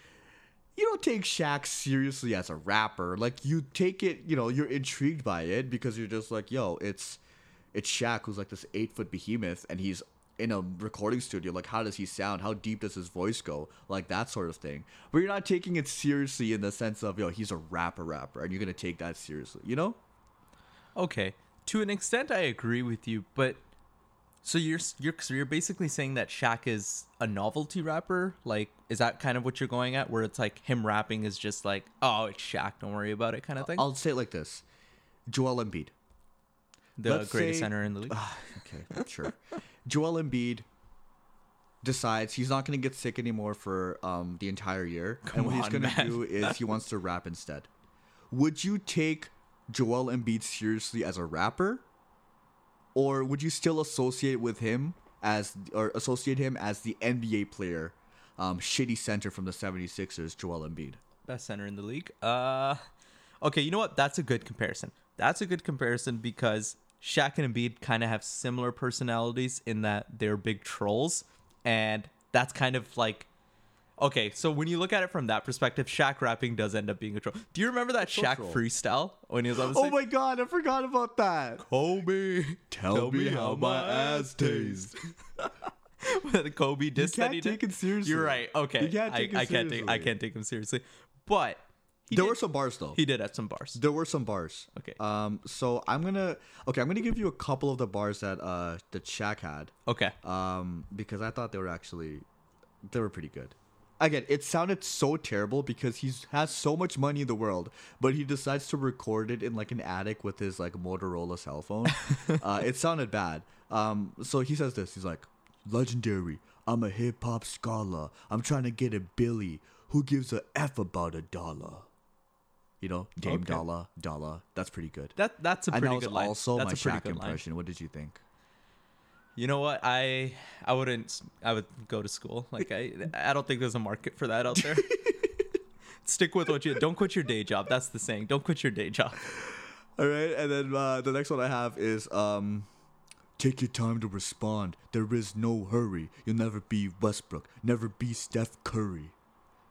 You don't take Shaq seriously as a rapper. Like you take it, you know, you're intrigued by it because you're just like, yo, it's it's Shaq who's like this eight foot behemoth and he's in a recording studio. Like how does he sound? How deep does his voice go? Like that sort of thing. But you're not taking it seriously in the sense of, yo, he's a rapper rapper and you're gonna take that seriously, you know? okay, to an extent, I agree with you, but so you're s- you're so you're basically saying that Shaq is a novelty rapper. Like, is that kind of what you're going at? Where it's like him rapping is just like, oh, it's Shaq. Don't worry about it, kind of thing. Uh, I'll say it like this: Joel Embiid. the let's greatest say- center in the league. Okay, sure. Joel Embiid decides he's not going to get sick anymore for um, the entire year, Come and what he's on, going to man. do is he wants to rap instead. Would you take Joel Embiid seriously as a rapper, or would you still associate with him as or associate him as the NBA player, um, shitty center from the 76ers, Joel Embiid? best center in the league. Uh, okay, you know what? That's a good comparison. That's a good comparison because Shaq and Embiid kind of have similar personalities in that they're big trolls, and that's kind of like. Okay, so when you look at it from that perspective, Shaq rapping does end up being a troll. Do you remember that So Shaq troll. freestyle when he was on the Oh stage? my god, I forgot about that. Kobe, Tell, me, how my ass tastes. the Kobe diss that can't he did. take it seriously. You're right. Okay, You can't I, take it I can't take I seriously. can't take him seriously, but he There did, were some bars though. he did at some bars. There were some bars. Okay. Um. So I'm gonna okay. I'm gonna give you a couple of the bars that uh that Shaq had. Okay, Um. Because I thought they were actually they were pretty good. Again, it sounded so terrible because he has so much money in the world, but he decides to record it in like an attic with his like Motorola cell phone. uh, it sounded bad. Um. So he says this. He's like, legendary. I'm a hip hop scholar. I'm trying to get a Billy. Who gives a f about a dollar? You know, Dame Okay. Dollar, Dollar. That's pretty good. that that's a pretty and that was good line. also that's my a pretty Shaq good line. impression. What did you think? You know what? I I wouldn't. I would go to school. Like I I don't think there's a market for that out there. Stick with what you don't quit your day job. That's the saying. Don't quit your day job. All right, and then uh, the next one I have is um, take your time to respond. There is no hurry. You'll never be Westbrook. Never be Steph Curry.